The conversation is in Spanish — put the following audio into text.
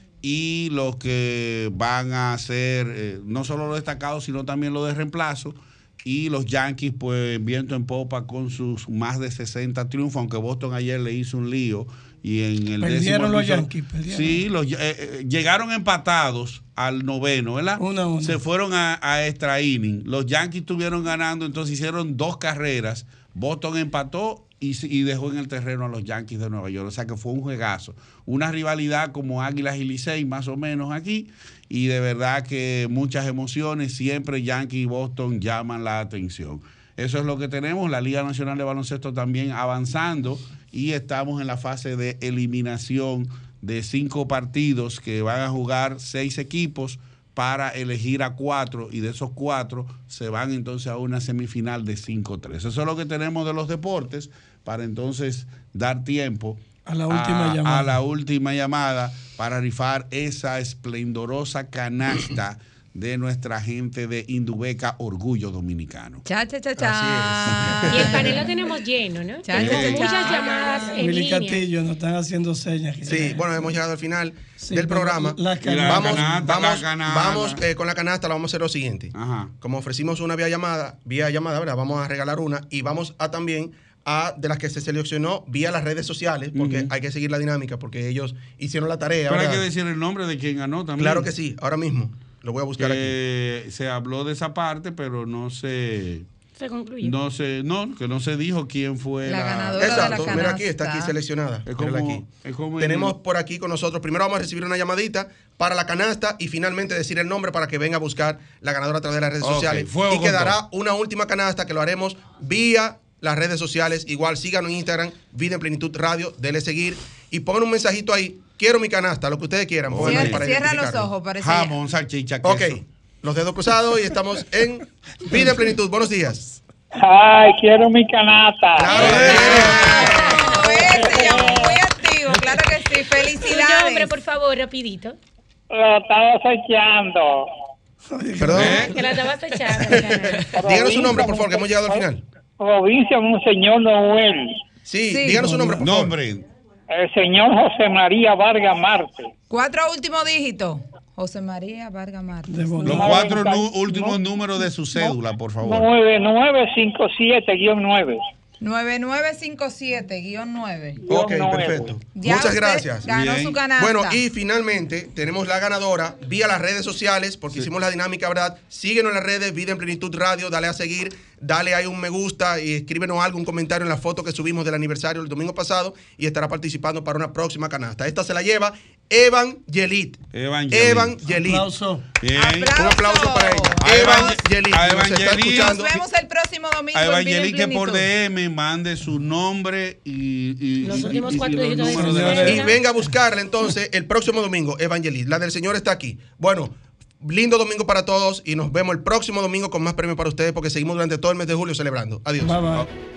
y los que van a ser eh, no solo los destacados, sino también los de reemplazo. Y los Yankees, pues, viento en popa con sus más de 60 triunfos, aunque Boston ayer le hizo un lío. Y en el Perdieron los episodio- Yankees, perdieron. Sí, los, eh, eh, llegaron empatados al noveno, ¿verdad? Uno a uno. Se fueron a, a extra inning. Los Yankees estuvieron ganando, entonces hicieron dos carreras. Boston empató y, dejó en el terreno a los Yankees de Nueva York. O sea que fue un juegazo. Una rivalidad como Águilas y Licey, más o menos aquí. Y de verdad que muchas emociones. Siempre Yankees y Boston llaman la atención. Eso es lo que tenemos. La Liga Nacional de Baloncesto también avanzando. Y estamos en la fase de eliminación de cinco partidos que van a jugar seis equipos para elegir a cuatro y de esos cuatro se van entonces a una semifinal de 5-3. Eso es lo que tenemos de los deportes para entonces dar tiempo A la última llamada. a la última llamada para rifar esa esplendorosa canasta de nuestra gente de Indubeca Orgullo Dominicano. Cha, cha, cha, cha. Y el panel lo tenemos lleno, ¿no? Cha, Tenemos cha, cha, muchas cha. llamadas en Willy línea. Castillo nos están haciendo señas. Sí, bueno, hemos llegado al final Sí, del programa. la canasta. vamos, La canasta, vamos, la vamos eh, con la canasta, la vamos a hacer lo siguiente. Ajá. Como ofrecimos una vía llamada, vía llamada, ¿verdad? Vamos a regalar una y vamos a también a de las que se seleccionó vía las redes sociales, porque hay que seguir la dinámica, porque ellos hicieron la tarea. Pero hay que decir el nombre de quien ganó también. Claro que sí, ahora mismo. Lo voy a buscar aquí. Que se habló de esa parte, pero no se... Se concluyó. No se, no, que no se dijo quién fue La la, ganadora. Exacto, la mira aquí, está aquí seleccionada. Es como- aquí. es como en Tenemos el- por aquí con nosotros, primero vamos a recibir una llamadita para la canasta y finalmente decir el nombre para que venga a buscar la ganadora a través de las redes sociales. fuego Y quedará una última canasta que lo haremos vía las redes sociales. Igual síganos en Instagram, Vida en Plenitud Radio, dele seguir y pongan un mensajito ahí. Quiero mi canasta, lo que ustedes quieran. Cierra, para cierra los ojos, parece. Jamón, salchicha, queso. Ok, los dedos cruzados y estamos en Vida en Plenitud. Buenos días. Ay, quiero mi canasta. No, ese ya muy activo, claro que sí. Tu nombre, Felicidades. por favor, rapidito. Lo estaba acechando. Perdón. Que la estabas echando. Díganos su nombre, por favor, que hemos llegado al final. Provincia Monseñor Noel. Sí, Sí. díganos su nombre, por favor. Nombre. El señor José María Vargas Marte. Cuatro últimos dígitos. José María Vargas Martes. Los cuatro últimos números de su cédula, por favor. 9957-9. 9957-9. Ok, perfecto. Ya Muchas usted gracias. ganó su. Bueno, y finalmente tenemos la ganadora vía las redes sociales, porque hicimos la dinámica, ¿verdad? Síguenos en las redes, Vida en Plenitud Radio, dale a seguir, dale ahí un me gusta y escríbenos algo, un comentario en la foto que subimos del aniversario el domingo pasado y estará participando para una próxima canasta. Esta se la lleva Evan Yelit. Evan Evan Yelit. Aplauso. Bien. Un aplauso para ella. A Evan Evan- Yelit. a Nos está Evangelit. escuchando. Nos vemos el próximo domingo. A en Evangelit que por. DM mande su nombre y, y, Los y- últimos y- y cuatro los dígitos de números de la. Y venga a buscarla entonces el próximo domingo, Evangelit. La del Señor está aquí. Bueno, lindo domingo para todos y nos vemos el próximo domingo con más premios para ustedes porque seguimos durante todo el mes de julio celebrando. Adiós.